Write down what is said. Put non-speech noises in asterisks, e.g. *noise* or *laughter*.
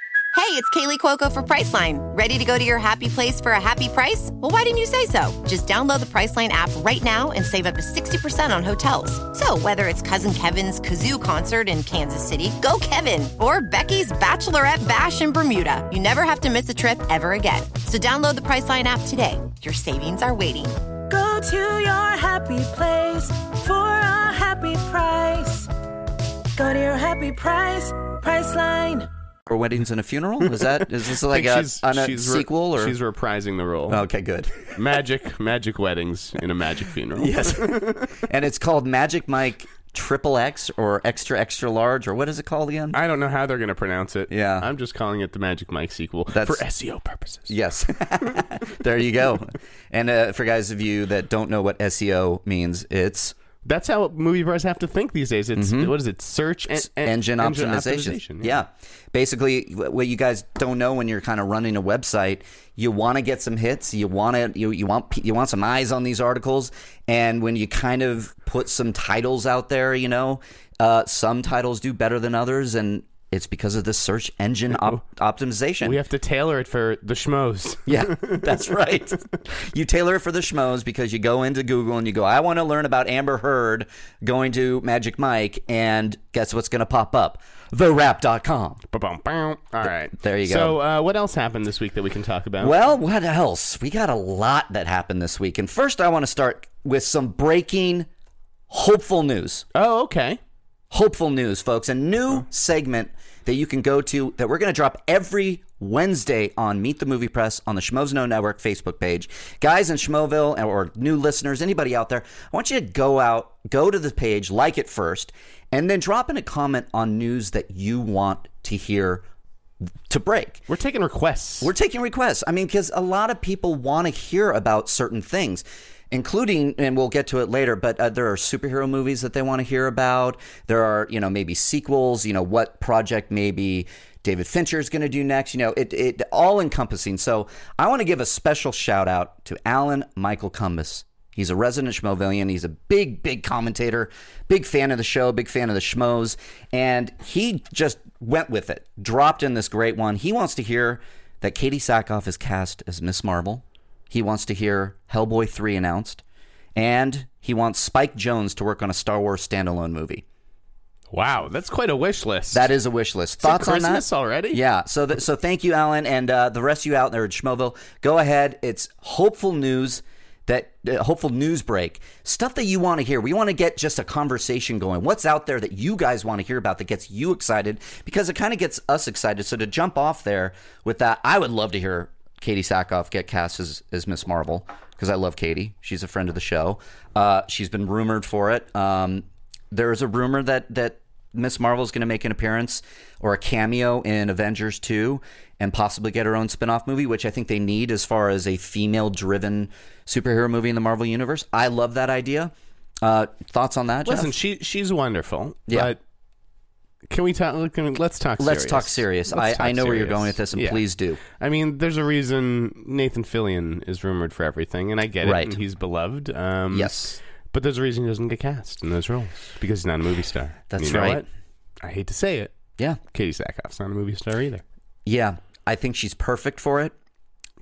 Hey, it's Kaylee Cuoco for Priceline. Ready to go to your happy place for a happy price? Well, why didn't you say so? Just download the Priceline app right now and save up to 60% on hotels. So, whether it's Cousin Kevin's Kazoo concert in Kansas City, go Kevin, or Becky's Bachelorette Bash in Bermuda, you never have to miss a trip ever again. So, download the Priceline app today. Your savings are waiting. Go to your happy place for a happy price. Go to your happy price, Priceline. Or weddings and a funeral? Is *laughs* that is this like I a, think she's, on a she's re- sequel or? she's reprising the role. okay, good. Magic, magic weddings in a *laughs* magic funeral. Yes. and it's called Magic Mike Triple X or Extra Extra Large or what is it called again? I don't know how they're going to pronounce it. Yeah. I'm just calling it the Magic Mike sequel That's- for SEO purposes. Yes. *laughs* there you go. And uh, for guys of you that don't know what SEO means, it's That's how movie bros have to think these days. It's what is it? Search en- Mm-hmm. en- engine, optimization. yeah. Basically, wh- what you guys don't know when you're kind of running a website, you want to get some hits, you want to you, you want pe- you want some eyes on these articles, and when you kind of put some titles out there, you know, uh, some titles do better than others, and it's because of the search engine op- optimization. We have to tailor it for the schmoes. Yeah, that's right. you tailor it for the schmoes because you go into Google and you go, I want to learn about Amber Heard going to Magic Mike, and guess what's going to pop up? TheRap.com. Ba-bum, bow. All right. there you go. So, uh, what else happened this week that we can talk about? Well, what else? We got a lot that happened this week. And first, I want to start with some breaking hopeful news. oh, okay. hopeful news, folks. A new segment that you can go to that we're going to drop every Wednesday on Meet the Movie Press on the Schmoes No Network Facebook page. Guys in Schmoville uh, or new listeners, anybody out there, I want you to go out, go to the page, like it first, and then drop in a comment on news that you want to hear to break. We're taking requests. We're taking requests. I mean, because a lot of people want to hear about certain things, including, and we'll get to it later, but uh, there are superhero movies that they want to hear about. There are, you know, maybe sequels, you know, what project maybe David Fincher is going to do next, you know, it, it all encompassing. So I want to give a special shout out to Alan Michael Cumbus. He's a resident Schmovillian. He's a big, big commentator, big fan of the show, big fan of the Schmoes. And he just went with it, dropped in this great one. He wants to hear that Katie Sackhoff is cast as Miss Marvel. He wants to hear Hellboy 3 announced. And he wants Spike Jones to work on a Star Wars standalone movie. wow, that's quite a wish list. That is a wish list. Thoughts on Christmas that? already? Yeah. So, th- so thank you, Alan, and uh, the rest of you out there in Schmoville. Go ahead. It's hopeful news. That uh, hopeful news break stuff that you want to hear. We want to get just a conversation going. What's out there that you guys want to hear about that gets you excited? Because it kind of gets us excited. So to jump off there with that, I would love to hear Katie Sackhoff get cast as, as Miss Marvel because I love Katie. She's a friend of the show. Uh, she's been rumored for it. Um, there is a rumor that that Miss Marvel is going to make an appearance or a cameo in Avengers 2 and possibly get her own spin-off movie, which I think they need as far as a female-driven superhero movie in the Marvel universe. I love that idea. Uh, thoughts on that? Jeff? Listen, she she's wonderful. Yeah. But can we talk? Can, let's talk. let's serious. talk serious. Let's I, talk I know where you're serious. going with this, and Yeah. please do. I mean, there's a reason Nathan Fillion is rumored for everything, and I get it. Right. and he's beloved. Um, Yes. But there's a reason he doesn't get cast in those roles because he's not a movie star. That's You know right. what? I hate to say it. Yeah, Katie Sackhoff's not a movie star either. yeah. I think she's perfect for it.